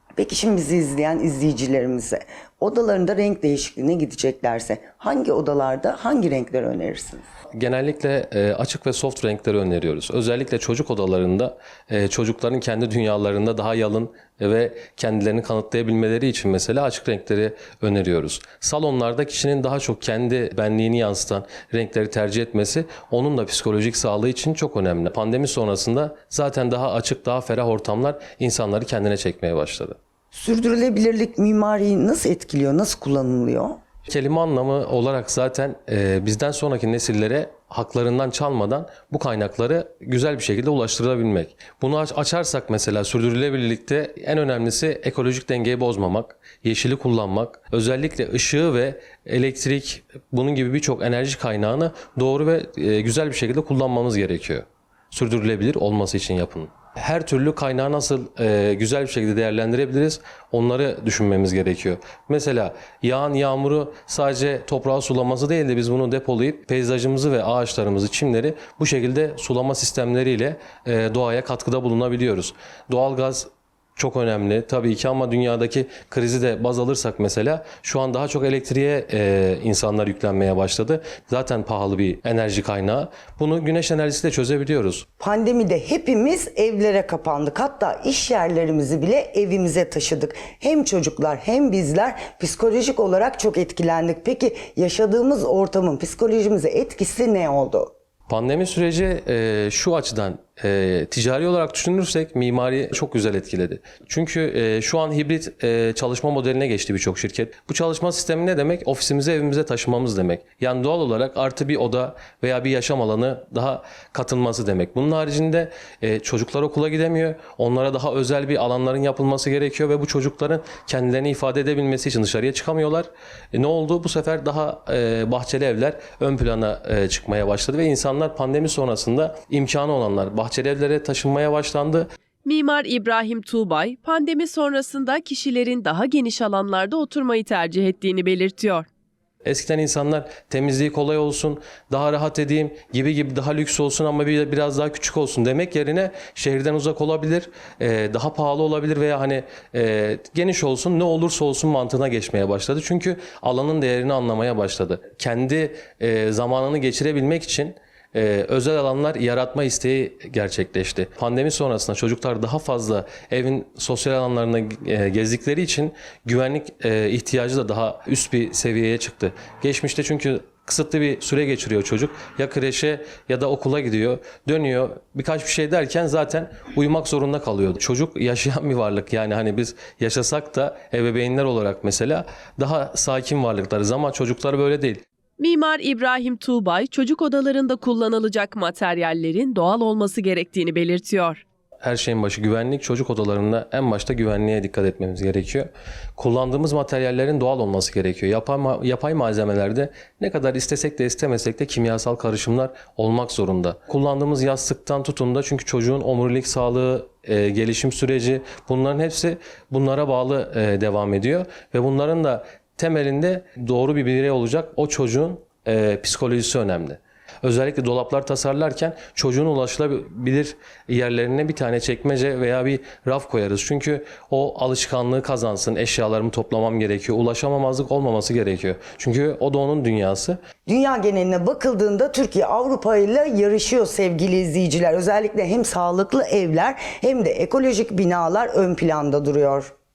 Peki şimdi bizi izleyen izleyicilerimize odalarında renk değişikliğine gideceklerse hangi odalarda hangi renkleri önerirsiniz? Genellikle e, açık ve soft renkleri öneriyoruz. Özellikle çocuk odalarında e, çocukların kendi dünyalarında daha yalın ve kendilerini kanıtlayabilmeleri için mesela açık renkleri öneriyoruz. Salonlarda kişinin daha çok kendi benliğini yansıtan renkleri tercih etmesi onun da psikolojik sağlığı için çok önemli. Pandemi sonrasında zaten daha açık, daha ferah ortamlar insanları kendine çekmeye başladı. Sürdürülebilirlik mimariyi nasıl etkiliyor, nasıl kullanılıyor? Kelime anlamı olarak zaten e, bizden sonraki nesillere haklarından çalmadan bu kaynakları güzel bir şekilde ulaştırabilmek. Bunu aç- açarsak mesela sürdürülebilirlikte en önemlisi ekolojik dengeyi bozmamak, yeşili kullanmak, özellikle ışığı ve elektrik bunun gibi birçok enerji kaynağını doğru ve e, güzel bir şekilde kullanmamız gerekiyor. Sürdürülebilir olması için yapın. Her türlü kaynağı nasıl e, güzel bir şekilde değerlendirebiliriz onları düşünmemiz gerekiyor. Mesela yağan yağmuru sadece toprağı sulaması değil de biz bunu depolayıp peyzajımızı ve ağaçlarımızı, çimleri bu şekilde sulama sistemleriyle e, doğaya katkıda bulunabiliyoruz. Doğalgaz çok önemli tabii ki ama dünyadaki krizi de baz alırsak mesela şu an daha çok elektriğe e, insanlar yüklenmeye başladı. Zaten pahalı bir enerji kaynağı. Bunu güneş enerjisiyle çözebiliyoruz. Pandemide hepimiz evlere kapandık. Hatta iş yerlerimizi bile evimize taşıdık. Hem çocuklar hem bizler psikolojik olarak çok etkilendik. Peki yaşadığımız ortamın psikolojimize etkisi ne oldu? Pandemi süreci e, şu açıdan e, ticari olarak düşünürsek mimari çok güzel etkiledi. Çünkü e, şu an hibrit e, çalışma modeline geçti birçok şirket. Bu çalışma sistemi ne demek? Ofisimizi evimize taşımamız demek. Yani doğal olarak artı bir oda veya bir yaşam alanı daha katılması demek. Bunun haricinde e, çocuklar okula gidemiyor. Onlara daha özel bir alanların yapılması gerekiyor ve bu çocukların kendilerini ifade edebilmesi için dışarıya çıkamıyorlar. E, ne oldu? Bu sefer daha e, bahçeli evler ön plana e, çıkmaya başladı ve insanlar pandemi sonrasında imkanı olanlar bahçeli evlere taşınmaya başlandı. Mimar İbrahim Tuğbay, pandemi sonrasında kişilerin daha geniş alanlarda oturmayı tercih ettiğini belirtiyor. Eskiden insanlar temizliği kolay olsun, daha rahat edeyim gibi gibi daha lüks olsun ama bir, biraz daha küçük olsun demek yerine şehirden uzak olabilir, e, daha pahalı olabilir veya hani e, geniş olsun ne olursa olsun mantığına geçmeye başladı. Çünkü alanın değerini anlamaya başladı. Kendi e, zamanını geçirebilmek için e, özel alanlar yaratma isteği gerçekleşti. Pandemi sonrasında çocuklar daha fazla evin sosyal alanlarında e, gezdikleri için güvenlik e, ihtiyacı da daha üst bir seviyeye çıktı. Geçmişte çünkü kısıtlı bir süre geçiriyor çocuk. Ya kreşe ya da okula gidiyor. Dönüyor. Birkaç bir şey derken zaten uyumak zorunda kalıyordu. Çocuk yaşayan bir varlık. Yani hani biz yaşasak da ebeveynler olarak mesela daha sakin varlıklarız ama çocuklar böyle değil. Mimar İbrahim Tuğbay, çocuk odalarında kullanılacak materyallerin doğal olması gerektiğini belirtiyor. her şeyin başı güvenlik. Çocuk odalarında en başta güvenliğe dikkat etmemiz gerekiyor. Kullandığımız materyallerin doğal olması gerekiyor. Yapay, ma- yapay malzemelerde ne kadar istesek de istemesek de kimyasal karışımlar olmak zorunda. Kullandığımız yastıktan tutun da çünkü çocuğun omurilik sağlığı, e, gelişim süreci bunların hepsi bunlara bağlı e, devam ediyor. Ve bunların da temelinde doğru bir birey olacak o çocuğun e, psikolojisi önemli. Özellikle dolaplar tasarlarken çocuğun ulaşılabilir yerlerine bir tane çekmece veya bir raf koyarız. Çünkü o alışkanlığı kazansın. Eşyalarımı toplamam gerekiyor. Ulaşamamazlık olmaması gerekiyor. Çünkü o da onun dünyası. Dünya geneline bakıldığında Türkiye Avrupa ile yarışıyor sevgili izleyiciler. Özellikle hem sağlıklı evler hem de ekolojik binalar ön planda duruyor.